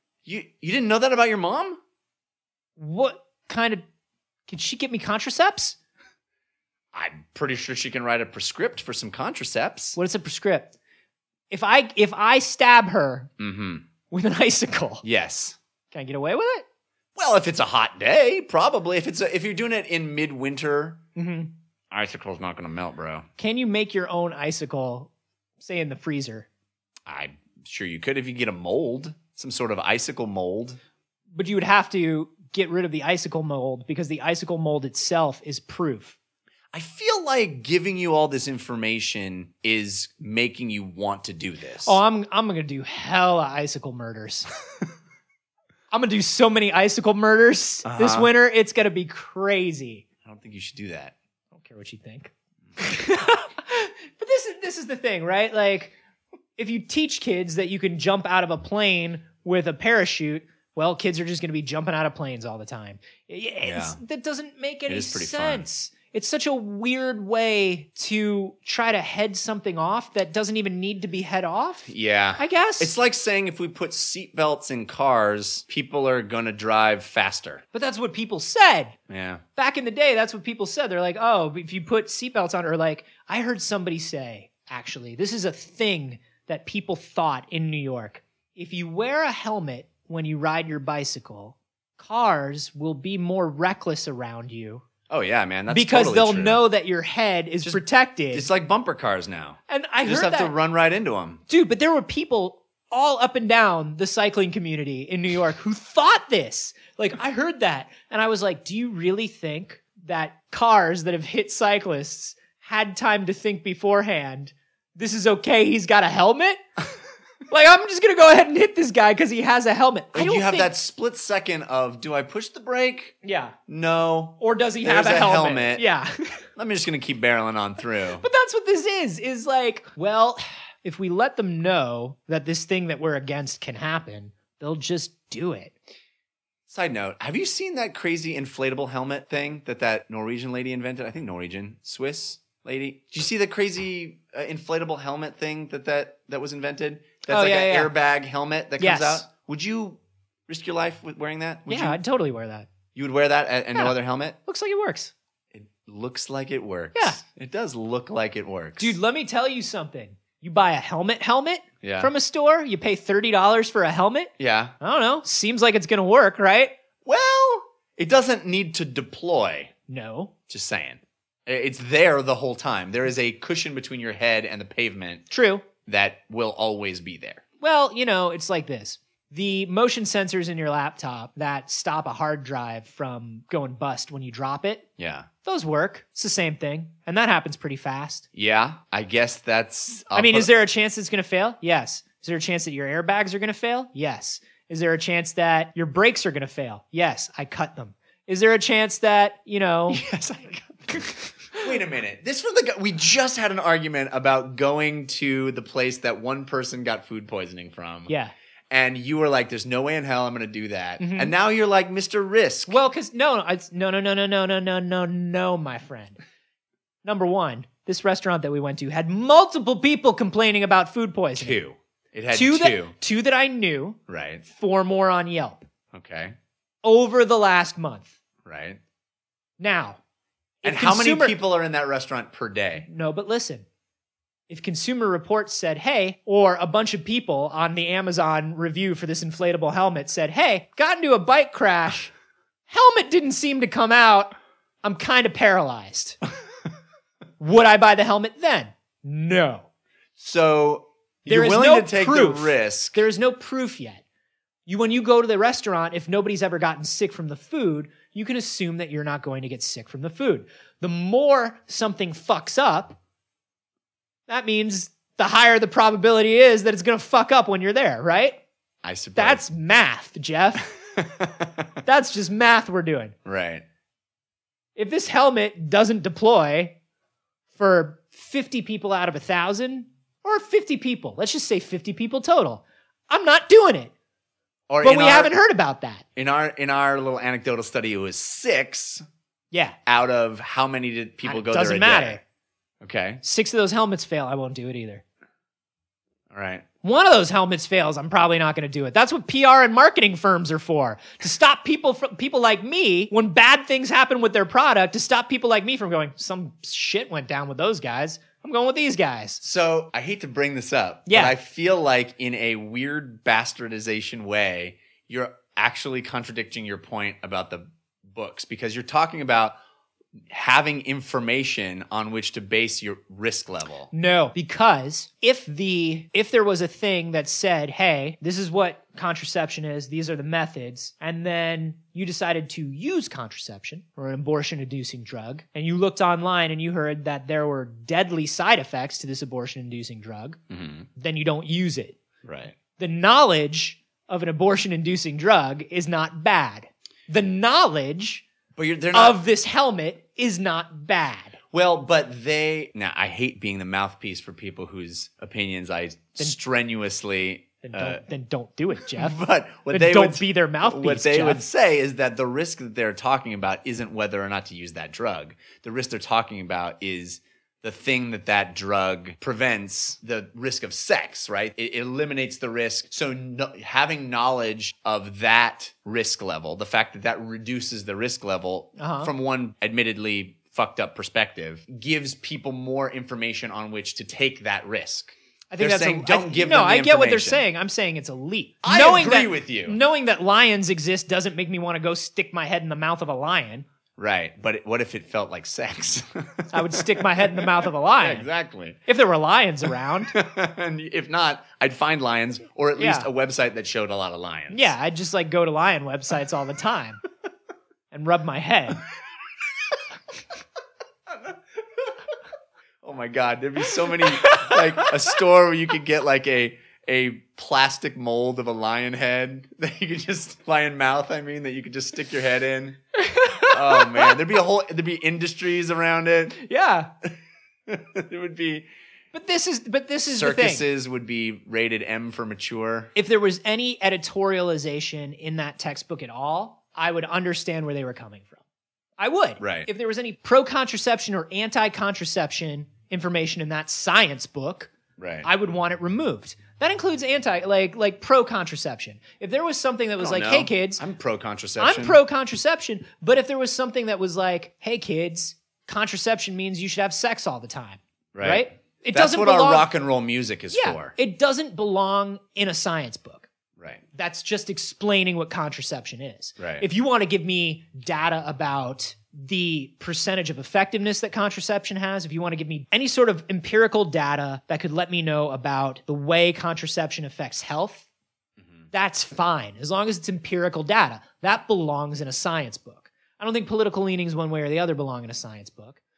You you didn't know that about your mom? What kind of can she get me contracepts? I'm pretty sure she can write a prescript for some contracepts. What is a prescript? If I if I stab her Mm-hmm. with an icicle, Yes. can I get away with it? Well, if it's a hot day, probably. If it's a, if you're doing it in midwinter, hmm icicle's not going to melt, bro. Can you make your own icicle, say in the freezer? I'm sure you could if you get a mold, some sort of icicle mold. But you would have to get rid of the icicle mold because the icicle mold itself is proof. I feel like giving you all this information is making you want to do this. Oh, I'm I'm gonna do hella icicle murders. I'm gonna do so many icicle murders this Uh-huh. winter. It's gonna be crazy. I don't think you should do that. I don't care what you think. but this is this is the thing, right? Like if you teach kids that you can jump out of a plane with a parachute, well, kids are just going to be jumping out of planes all the time. It- it's- That doesn't make any is pretty fun. sense. It's such a weird way to try to head something off that doesn't even need to be head off. Yeah. I guess. It's like saying if we put seatbelts in cars, people are going to drive faster. but that's what people said. Yeah. back in the day, that's what people said. They're like, oh, if you put seatbelts on, or like, I heard somebody say, actually, this is a thing that people thought in New York. If you wear a helmet when you ride your bicycle, cars will be more reckless around you Oh yeah, man. That's because totally they'll true. know that your head is Just- protected. It's like bumper cars now. and I You just heard have that, to run right into them. dude. But there were people all up and down the cycling community in New York who thought this. Like I heard that, and I was like, "Do you really think that cars that have hit cyclists had time to think beforehand? This is okay. He's got a helmet. like I'm just gonna go ahead and hit this guy because he has a helmet. I Like don't you have think- that split second of do I push the brake? Yeah. No. Or does he have There's a, a helmet? helmet. Yeah. I'm just gonna keep barreling on through. But that's what this is. Is like, well, if we let them know that this thing that we're against can happen, they'll just do it. Side note: Have you seen that crazy inflatable helmet thing that that Norwegian lady invented? I think Norwegian, Swiss lady. Did you see the crazy uh, inflatable helmet thing that that that was invented? That's Oh, like yeah, an yeah. airbag helmet that comes Yes. out. Would you risk your life with wearing that? Would yeah, You, I'd totally wear that. you would wear that and, and no Yeah. other helmet. Looks like it works. It looks like it works. Yeah. it does look like it works, Dude, let me tell you something. You buy a helmet helmet Yeah, from a store, you pay $30 for a helmet. yeah. I don't know. Seems like it's going to work, right? Well, it doesn't need to deploy. No. Just saying, I- it's there the whole time. There is a cushion between your head and the pavement. True. that will always be there. Well, you know, it's like this. The motion sensors in your laptop that stop a hard drive from going bust when you drop it, Yeah. those work. It's the same thing. And that happens pretty fast. Yeah. I guess that's. I mean, is there a chance it's going to fail? Yes. Is there a chance that your airbags are going to fail? Yes. Is there a chance that your brakes are going to fail? Yes. I cut them. Is there a chance that, you know, Yes, I got Wait a minute. This from the guy. We just had an argument about going to the place that one person got food poisoning from. yeah. And you were like, there's no way in hell I'm going to do that. Mhm. And now you're like, Mr. Risk. Well, because no, no, it's, no, no, no, no, no, no, no, no, no, my friend. Number one, this restaurant that we went to had multiple people complaining about food poisoning. two. It had two. two that two that I knew, right. four more on Yelp Okay. over the last month. Right. Now, if And how consumer- many people are in that restaurant per day? No, but listen. If Consumer Reports said, hey, or a bunch of people on the Amazon review for this inflatable helmet said, hey, got into a bike crash, helmet didn't seem to come out, I'm kind of paralyzed. Would I buy the helmet then? No. So There you're is willing no to take proof. the risk. There is no proof yet. You, when you go to the restaurant, if nobody's ever gotten sick from the food, you can assume that you're not going to get sick from the food. The more something fucks up, that means the higher the probability is that it's going to fuck up when you're there, right? I suppose. That's math, Jeff. That's just math we're doing. right. If this helmet doesn't deploy for 50 people out of a thousand, or 50 people, let's just say 50 people total, I'm not doing it. Or But in we our- haven't heard about that. in our in our little anecdotal study, it was six Yeah. out of how many did people it go doesn't there? a matter. day? Okay, Six of those helmets fail, I won't do it either. all right. One of those helmets fails, I'm probably not going to do it. That's what PR and marketing firms are for. To stop people from people like me when bad things happen with their product, to stop people like me from going, some shit went down with those guys. I'm going with these guys. So I hate to bring this up, Yeah. but I feel like in a weird bastardization way, you're actually contradicting your point about the books because you're talking about having information on which to base your risk level. No, because if the if there was a thing that said, "Hey, this is what contraception is. These are the methods," and then you decided to use contraception or an abortion-inducing drug, and you looked online and you heard that there were deadly side effects to this abortion-inducing drug, then you don't use it. Right. The knowledge of an abortion-inducing drug is not bad. The knowledge But you're, they're not of this helmet is not bad. Well, but they now I hate being the mouthpiece for people whose opinions I strenuously. Then don't, Uh, then don't do it, Jeff. but what But they don't would, be their mouthpiece. what they Jeff. would say is that the risk that they're talking about isn't whether or not to use that drug. The risk they're talking about is the thing that that drug prevents the risk of sex. Right? It eliminates the risk. So no, having knowledge of that risk level, the fact that that reduces the risk level Uh-huh. from one admittedly fucked up perspective gives people more information on which to take that risk. I They're think that's saying a, don't I, th- give No, them the I get what they're information. saying. I'm saying it's a leap. I agree that, with you. Knowing that lions exist doesn't make me want to go stick my head in the mouth of a lion. Right. But it- what if it felt like sex? I would stick my head in the mouth of a Yeah, lion exactly. if there were lions around. and if not, I'd find lions or at least Yeah. a website that showed a lot of lions. yeah, I'd just like go to lion websites all the time and rub my head. Oh my god, there'd be so many like a store where you could get like a a plastic mold of a lion head that you could just lion mouth, I mean, that you could just stick your head in. oh man, there'd be a whole there'd be industries around it. Yeah, there would be but this is but this is the thing. circuses would be rated M for mature. If there was any editorialization in that textbook at all, I would understand where they were coming from. I would. Right. If there was any pro contraception or anti contraception information in that science book, Right. I would want it removed. That includes anti like like pro contraception. If there was something that was like, don't know. "Hey kids, Oh, I'm pro contraception. I'm pro contraception," but if there was something that was like, "Hey kids, contraception means you should have sex all the time." Right? It That's doesn't what belong our rock and roll music is Yeah, for. It doesn't belong in a science book. right. That's just explaining what contraception is. Right. If you want to give me data about the percentage of effectiveness that contraception has, if you want to give me any sort of empirical data that could let me know about the way contraception affects health, Mm-hmm. that's fine, as long as it's empirical data. That belongs in a science book. I don't think political leanings, one way or the other, belong in a science book.